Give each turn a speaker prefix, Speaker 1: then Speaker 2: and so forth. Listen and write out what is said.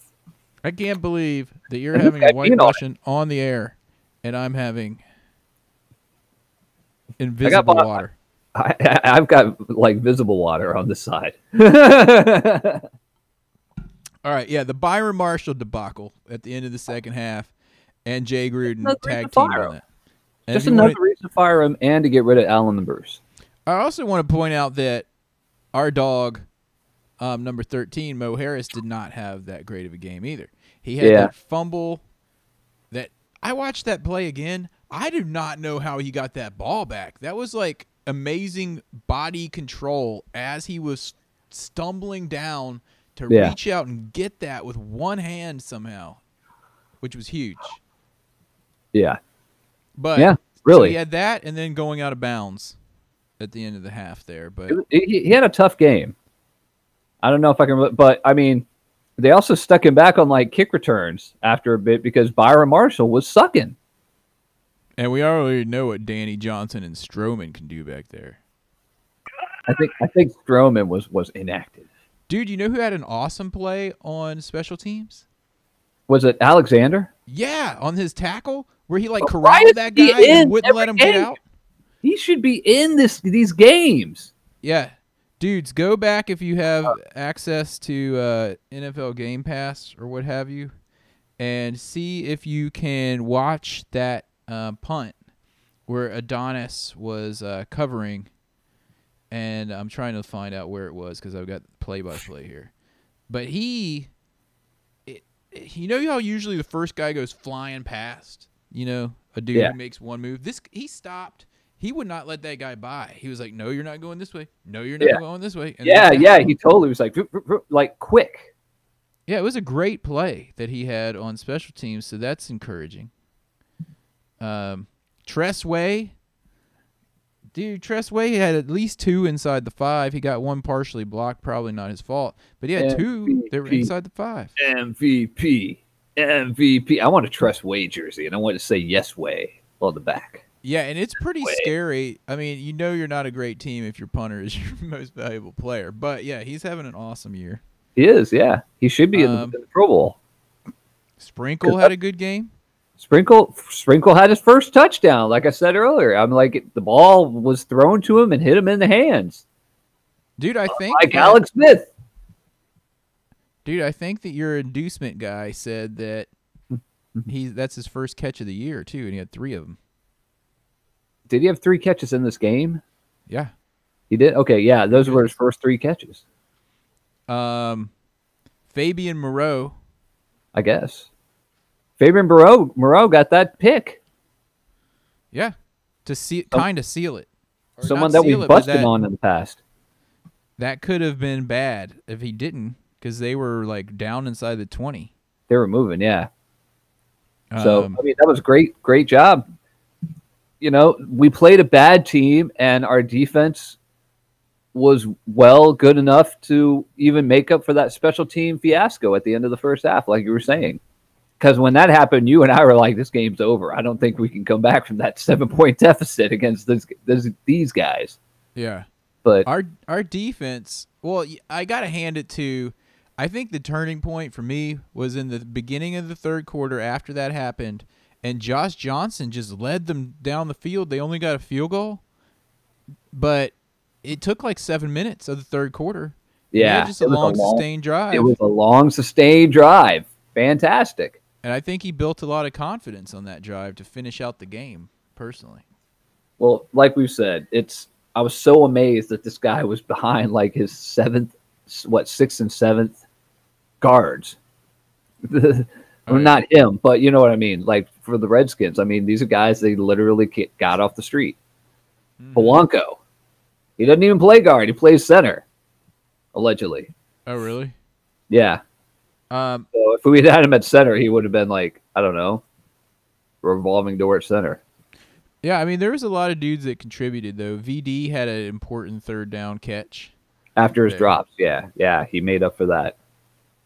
Speaker 1: I can't believe that you're
Speaker 2: And
Speaker 1: having
Speaker 2: look
Speaker 1: a
Speaker 2: at
Speaker 1: white
Speaker 2: Ian on it.
Speaker 1: Russian on the air, and I'm having invisible
Speaker 2: invisible bought-
Speaker 1: water.
Speaker 2: I, I, I've got like visible water on the side. yeah,
Speaker 1: All right, yeah, the Byron Marshall debacle at the end of the second half, and Jay Gruden
Speaker 2: Another reason
Speaker 1: tag
Speaker 2: to
Speaker 1: team
Speaker 2: fire him.
Speaker 1: on that. And if
Speaker 2: just
Speaker 1: you wanna-
Speaker 2: another reason to fire him and to get rid of Alan the Bruce.
Speaker 1: I also want to point out that our dog, um, number thirteen, Mo Harris, did not have that great of a game either. He had
Speaker 2: Yeah.
Speaker 1: that fumble. That I watched that play again. I do not know how he got that ball back. That was like amazing body control as he was stumbling down to
Speaker 2: Yeah.
Speaker 1: reach out and get that with one hand somehow, which was huge.
Speaker 2: Yeah,
Speaker 1: But
Speaker 2: Yeah,
Speaker 1: so
Speaker 2: really.
Speaker 1: he had that, and then going out of bounds at the end of the half there. But
Speaker 2: He- he, he had a tough game. I don't know if I can, but I mean, they also stuck him back on like kick returns after a bit because Byron Marshall was sucking.
Speaker 1: And we already know what Danny Johnson and Strowman can do back there.
Speaker 2: I think I think Stroman was was inactive.
Speaker 1: Dude, you know who had an awesome play on special teams?
Speaker 2: Was it Alexander?
Speaker 1: Yeah, on his tackle where he like
Speaker 2: Well, why
Speaker 1: corralled
Speaker 2: is
Speaker 1: that
Speaker 2: he
Speaker 1: guy and
Speaker 2: in
Speaker 1: wouldn't let
Speaker 2: every
Speaker 1: him get
Speaker 2: game?
Speaker 1: out.
Speaker 2: He should be in this these games.
Speaker 1: Yeah. Dudes, go back if you have access to uh, NFL Game Pass or what have you, and see if you can watch that uh, punt where Adonis was uh, covering. And I'm trying to find out where it was because I've got play by play here. But he, it, you know how usually the first guy goes flying past, you know, a dude
Speaker 2: Yeah.
Speaker 1: who makes one move. This he stopped. He would not let that guy by. He was like, "No, you're not going this way. No, you're not
Speaker 2: Yeah.
Speaker 1: going this way." And
Speaker 2: yeah,
Speaker 1: then-
Speaker 2: yeah. He totally was like, "Vroom, vroom, vroom," like quick.
Speaker 1: yeah. It was a great play that he had on special teams, so that's encouraging. Um, Tressway, dude, Tressway had at least two inside the five. He got one partially blocked, probably not his fault, but he had two that were
Speaker 2: MVP.
Speaker 1: inside the five.
Speaker 2: MVP, MVP. I want to trust Way jersey, and I want to say yes Way on the back.
Speaker 1: Yeah, and it's pretty
Speaker 2: way.
Speaker 1: scary. I mean, you know you're not a great team if your punter is your most valuable player. But yeah, he's having an awesome year.
Speaker 2: He is, yeah. He should be in, the,
Speaker 1: Um,
Speaker 2: in the Pro Bowl.
Speaker 1: Sprinkle had a good game.
Speaker 2: Sprinkle Sprinkle had his first touchdown, like I said earlier. I'm like it- the ball was thrown to him and hit him in the hands.
Speaker 1: Dude, I think
Speaker 2: Like
Speaker 1: that-
Speaker 2: Alex Smith.
Speaker 1: Dude, I think that your inducement guy said that he that's his first catch of the year too, and he had 3 of them.
Speaker 2: Did he have three catches in this game?
Speaker 1: Yeah.
Speaker 2: He did? Okay, yeah. Those were his first three catches,
Speaker 1: Um Fabian Moreau,
Speaker 2: I guess. Fabian Moreau, Moreau got that pick.
Speaker 1: yeah, to see
Speaker 2: Oh.
Speaker 1: kind of seal it. Or
Speaker 2: Someone
Speaker 1: not
Speaker 2: that we
Speaker 1: seal it, but
Speaker 2: busted
Speaker 1: that-
Speaker 2: on in the past.
Speaker 1: That could have been bad if he didn't cuz they were like down inside the 20.
Speaker 2: They were moving, yeah. So
Speaker 1: Um,
Speaker 2: I mean, that was great, great job. You know, we played a bad team, and our defense was well good enough to even make up for that special team fiasco at the end of the first half, like you were saying. Because when that happened, you and I were like, "This game's over. I don't think we can come back from that seven point deficit against this, this, these guys."
Speaker 1: yeah.
Speaker 2: But
Speaker 1: our our defense. Well, y- I gotta hand it to. I think the turning point for me was in the beginning of the third quarter. After that happened, and Josh Johnson just led them down the field. They only got a field goal, but it took like seven minutes of the third quarter. They had
Speaker 2: yeah,
Speaker 1: just a
Speaker 2: it was
Speaker 1: long, sustained drive,
Speaker 2: It was a long sustained drive. Fantastic.
Speaker 1: and I think he built a lot of confidence on that drive to finish out the game. Personally,
Speaker 2: Well, like we've said, it's I was so amazed that this guy was behind like his seventh, what sixth and seventh guards. well,
Speaker 1: Right.
Speaker 2: not him, but you know what I mean. Like for the Redskins, I mean these are guys they literally ca- got off the street.
Speaker 1: Mm-hmm.
Speaker 2: Polanco, he doesn't even play guard; he plays center, allegedly.
Speaker 1: oh really?
Speaker 2: Yeah.
Speaker 1: Um,
Speaker 2: So if we had had him at center, he would have been like I don't know, revolving door at center.
Speaker 1: Yeah, I mean, there was a lot of dudes that contributed though. VD had an important third down catch.
Speaker 2: After his
Speaker 1: Yeah.
Speaker 2: drops, yeah, yeah, he made up for that.